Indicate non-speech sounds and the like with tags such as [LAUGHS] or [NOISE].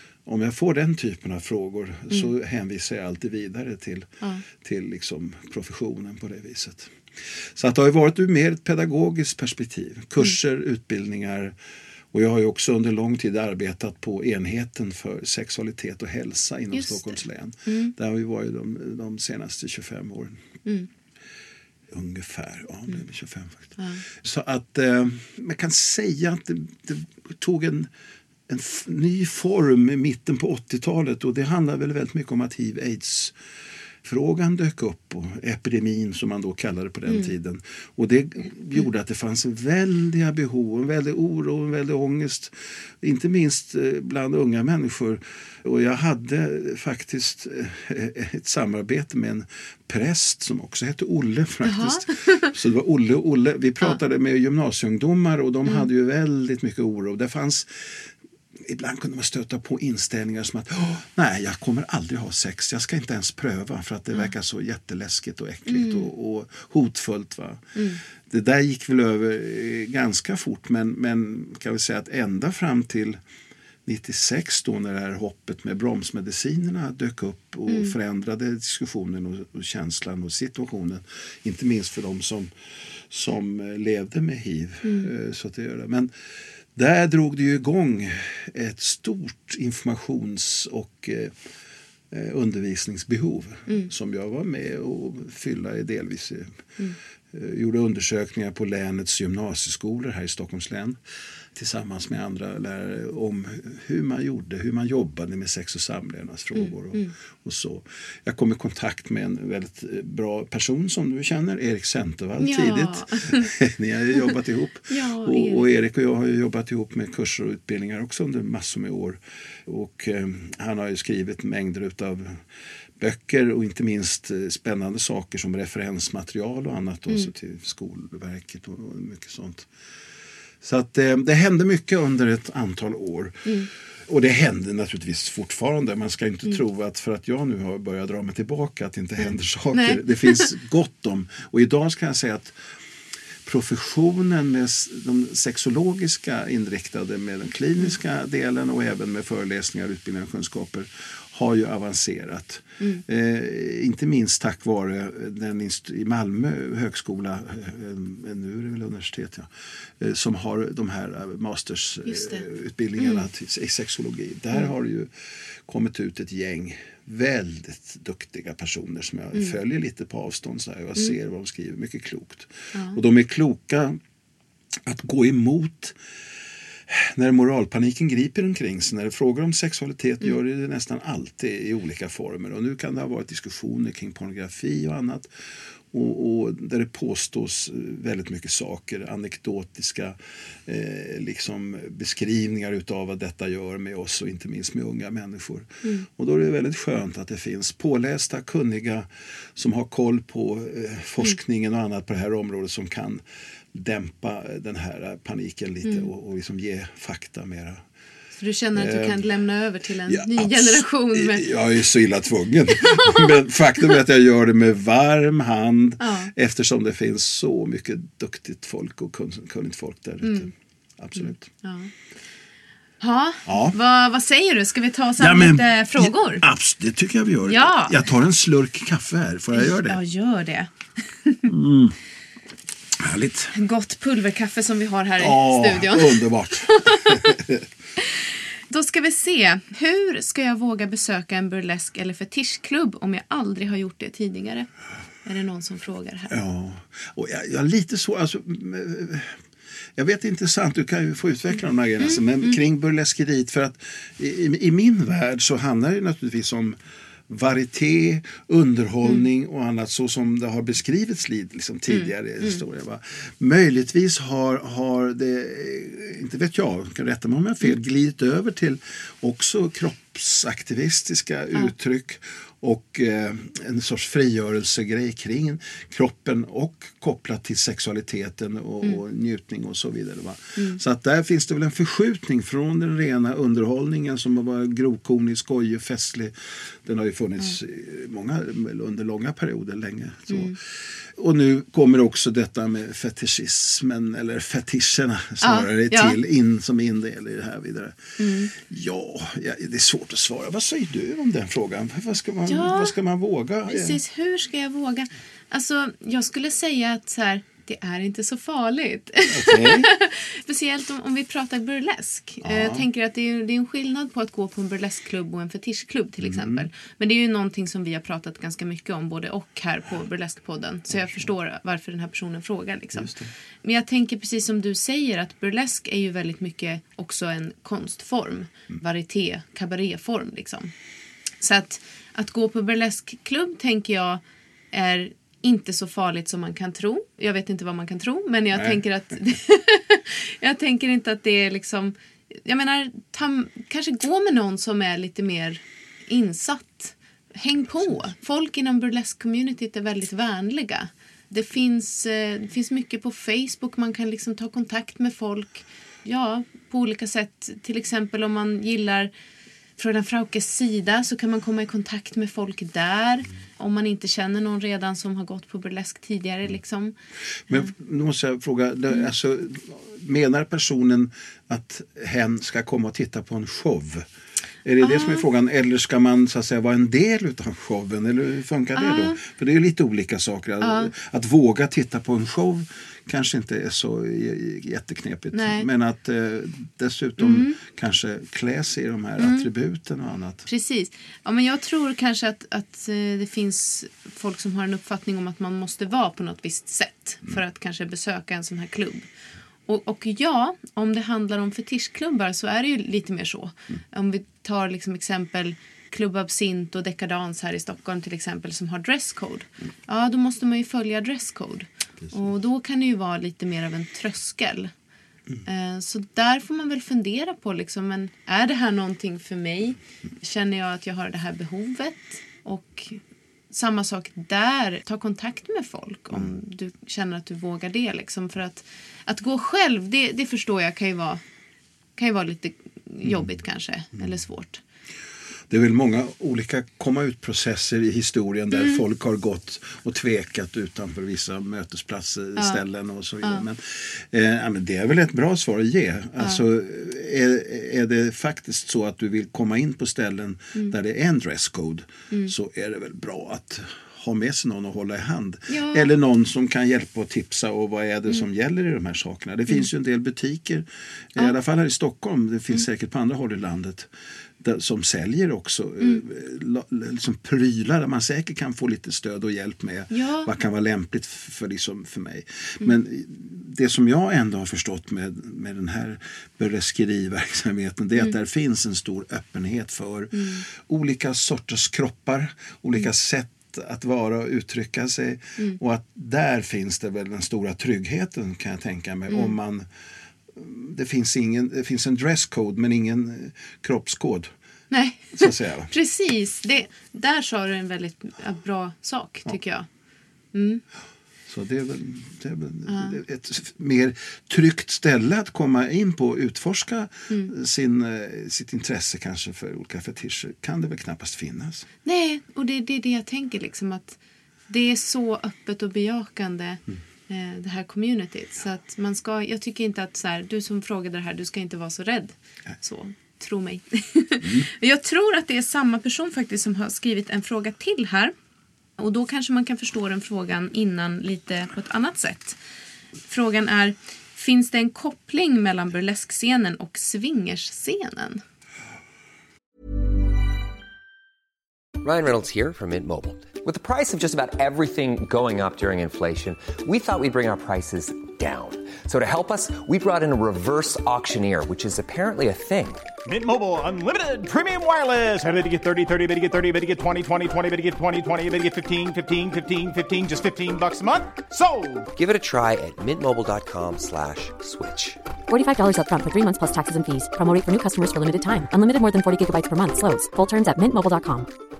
om jag får den typen av frågor mm. så hänvisar jag alltid vidare till, ja. till liksom professionen på det viset. Så att det har varit ur mer ett pedagogiskt perspektiv. Kurser, mm. utbildningar Och jag har ju också under lång tid arbetat på enheten för sexualitet och hälsa inom Just. Stockholms län. Där har vi varit de, de senaste 25 åren. Ungefär, ja det är 25 faktiskt. Så att eh, man kan säga att det, det tog en, en ny form i mitten på 80-talet och det handlar väl väldigt mycket om att hiv-aids frågan dök upp och epidemin som man då kallade på den tiden. Och det gjorde att det fanns väldiga behov, en väldig oro, en väldig ångest. Inte minst eh, bland unga människor. Och jag hade faktiskt eh, ett samarbete med en präst som också hette Olle faktiskt. Så det var Olle och Olle. Vi pratade med gymnasieungdomar och de hade ju väldigt mycket oro. Det fanns Ibland kunde man stöta på inställningar som att "Åh, nej, jag kommer aldrig ha sex. Jag ska inte ens pröva för att det verkar så jätteläskigt och äckligt och, och hotfullt. Va? Det där gick väl över eh, ganska fort men, men kan vi säga att ända fram till 96 då när det här hoppet med bromsmedicinerna dök upp och förändrade diskussionen och, och känslan och situationen. Inte minst för de som, som eh, levde med hiv. Eh, Så att det gör det. Men där drog det ju igång ett stort informations och eh, eh, undervisningsbehov som jag var med och fylla i delvis. eh, eh, Gjorde undersökningar på länets gymnasieskolor här i Stockholms län tillsammans med andra lärare om hur man gjorde, hur man jobbade med sex och samlevnadsfrågor. Och, och så. Jag kom i kontakt med en väldigt eh, bra person som du känner, Erik Centervall, Ja. tidigt. [LAUGHS] Ni har ju jobbat ihop. Ja, och, och Erik och jag har jobbat ihop med kurser och utbildningar också under massor med år. Och eh, han har ju skrivit mängder av böcker och inte minst eh, spännande saker som referensmaterial och annat också till Skolverket och, och mycket sånt. Så att eh, det hände mycket under ett antal år. Och det händer naturligtvis fortfarande. Man ska inte tro att för att jag nu har börjat dra mig tillbaka att det inte händer saker. Nej. Det finns [LAUGHS] gott om. Och idag ska jag säga att professionen med de sexologiska inriktade med den kliniska delen och även med föreläsningar, utbildningar och kunskaper har ju avancerat. Eh, inte minst tack vare den i Malmö högskola, eh, nu är det väl universitet, ja, eh, som har de här Just det. Mm. mastersutbildningarna i sexologi. Där har det ju kommit ut ett gäng väldigt duktiga personer som jag Mm. följer lite på avstånd. Så här. Jag ser vad de skriver, mycket klokt. Och de är kloka att gå emot när moralpaniken griper omkring sig, när det är frågor om sexualitet Mm. gör det det nästan alltid i olika former. Och nu kan det ha varit diskussioner kring pornografi och annat. Och, och där det påstås väldigt mycket saker, anekdotiska eh, liksom beskrivningar utav vad detta gör med oss och inte minst med unga människor. Och då är det väldigt skönt att det finns pålästa, kunniga som har koll på eh, forskningen och annat på det här området som kan dämpa den här paniken lite och, och liksom ge fakta mera. Så du känner att du Eh, kan lämna över till en Ja, ny generation? Med... Jag är så illa tvungen. [LAUGHS] Men faktum är att jag gör det med varm hand Ja. eftersom det finns så mycket duktigt folk och kun- kunnigt folk där ute. Mm. Absolut. Ja. Ja, Ja. Vad, vad säger du? Ska vi ta oss an lite frågor? Abs- det tycker jag vi gör. Ja. Jag tar en slurk kaffe här. Får jag göra det? Ja, gör det. [LAUGHS] Härligt. Gott pulverkaffe som vi har här Ja, i studion. underbart. [LAUGHS] Då ska vi se. Hur ska jag våga besöka en burlesk eller fetischklubb om jag aldrig har gjort det tidigare? Är det någon som frågar här? Ja, och jag, jag lite så... Alltså, mm, jag vet det är intressant, du kan ju få utveckla de här grejerna sen, men kring burleskeriet. För att i, i, i min värld så handlar det naturligtvis om varieté, underhållning och annat så som det har beskrivits li- liksom tidigare i historien. Va? Möjligtvis har, har det, eh, inte vet jag, kan rätta mig om jag har fel, glidit över till också kroppsaktivistiska uttryck och eh, en sorts frigörelsegrej kring kroppen och kopplat till sexualiteten och, och njutning och så vidare. Va? Så att där finns det väl en förskjutning från den rena underhållningen som var grovkornig, skojig, festlig. Den har ju funnits i många, under långa perioder länge. Så. Och nu kommer också detta med fetischismen eller fetischerna snarare Ja, ja. till in som in del i det här vidare. Ja, ja, det är svårt att svara. Vad säger du om den frågan? Vad ska man, Ja, vad ska man våga? Precis, hur ska jag våga? Alltså, jag skulle säga att så här, det är inte så farligt. Okej. [LAUGHS] Speciellt om, om vi pratar burlesk. Eh, Jag tänker att det är, det är en skillnad på att gå på en burleskklubb och en fetischklubb till exempel. Men det är ju någonting som vi har pratat ganska mycket om både och här på Burleskpodden. Så jag förstår varför den här personen frågar. Liksom. Men jag tänker precis som du säger att burlesk är ju väldigt mycket också en konstform. Varieté, kabaréform liksom. Så att, att gå på burleskklubb tänker jag är inte så farligt som man kan tro. Jag vet inte vad man kan tro, men jag tänker att [LAUGHS] jag tänker inte att det är liksom... Jag menar, ta, kanske gå med någon som är lite mer insatt. Häng på. Folk inom burlesque-communityt är väldigt vänliga. Det finns, eh, det finns mycket på Facebook. Man kan liksom ta kontakt med folk ja, på olika sätt. Till exempel om man gillar Fräulein Fraukes sida så kan man komma i kontakt med folk där. Om man inte känner någon redan som har gått på burlesk tidigare. Liksom. Men nu måste jag fråga, det- Mm. alltså, menar personen att hen ska komma och titta på en show? Är det det Ah. som är frågan? Eller ska man så att säga vara en del av showen? Eller hur funkar det Ah. då? För det är lite olika saker. Att, att våga titta på en show kanske inte är så jätteknepigt. Nej. Mm. Men att eh, dessutom kanske klä sig i de här attributen och annat. Precis. Ja, men jag tror kanske att, att eh, det finns folk som har en uppfattning om att man måste vara på något visst sätt för att kanske besöka en sån här klubb. Och, och ja, om det handlar om fetischklubbar så är det ju lite mer så. Om vi tar liksom exempel Club Absint och Dekadans här i Stockholm till exempel som har dresscode. Ja, då måste man ju följa dresscode. Och då kan det ju vara lite mer av en tröskel. Eh, Så där får man väl fundera på liksom, men är det här någonting för mig? Känner jag att jag har det här behovet? Och samma sak där, ta kontakt med folk om du känner att du vågar det. Liksom, för att, att gå själv, det, det förstår jag kan ju vara, kan ju vara lite jobbigt kanske, eller svårt. Det är väl många olika komma ut-processer i historien där Mm. folk har gått och tvekat utanför vissa mötesplatser, ställen och så vidare. Men, eh, ja, men det är väl ett bra svar att ge. Alltså, är, är det faktiskt så att du vill komma in på ställen Mm. där det är en dresscode så är det väl bra att ha med sig någon och hålla i hand. Ja. Mm. Eller någon som kan hjälpa och tipsa och vad är det som gäller i de här sakerna. Det finns ju en del butiker, i alla fall här i Stockholm, det finns Mm. säkert på andra håll i landet, som säljer också Mm. eh, la- liksom prylar där man säkert kan få lite stöd och hjälp med Ja. vad kan vara lämpligt för, liksom, för mig. Men det som jag ändå har förstått med, med den här burleskeriverksamheten det är att där finns en stor öppenhet för olika sorters kroppar, olika sätt att vara och uttrycka sig. Och att där finns det väl den stora tryggheten kan jag tänka mig. Om man, det, finns ingen, det finns en dresscode men ingen eh, kroppskod. Nej, Så säga. [LAUGHS] precis. Det, där sa du en väldigt ja, bra sak, tycker jag. Så det är väl, det är väl ett mer tryggt ställe att komma in på och utforska sin, eh, sitt intresse kanske för olika fetischer kan det väl knappast finnas. Nej, och det, det är det jag tänker liksom att det är så öppet och bejakande eh, det här communityt. Så att man ska, jag tycker inte att så här, du som frågade det här, du ska inte vara så rädd. Så, tro mig. [LAUGHS] jag tror att det är samma person faktiskt som har skrivit en fråga till här. Och då kanske man kan förstå den frågan innan lite på ett annat sätt. Frågan är, finns det en koppling mellan burleskscenen och swingersscenen? Ryan Reynolds here from Mint Mobile. With the price of just about everything going up during inflation, we thought we'd bring our prices down. So to help us, we brought in a reverse auctioneer, which is apparently a thing. Mint Mobile unlimited premium wireless. Ready to get 30, 30, bit to get 30, bit to get 20, 20, 20, bit to get 20, 20, bit to get 15, 15, 15, 15 just 15 bucks a month. So, Give it a try at mintmobile.com slash switch. $45 upfront for three months plus taxes and fees. Promo for new customers for limited time. Unlimited more than 40 gigabytes per month. Slows. Full terms at mintmobile.com.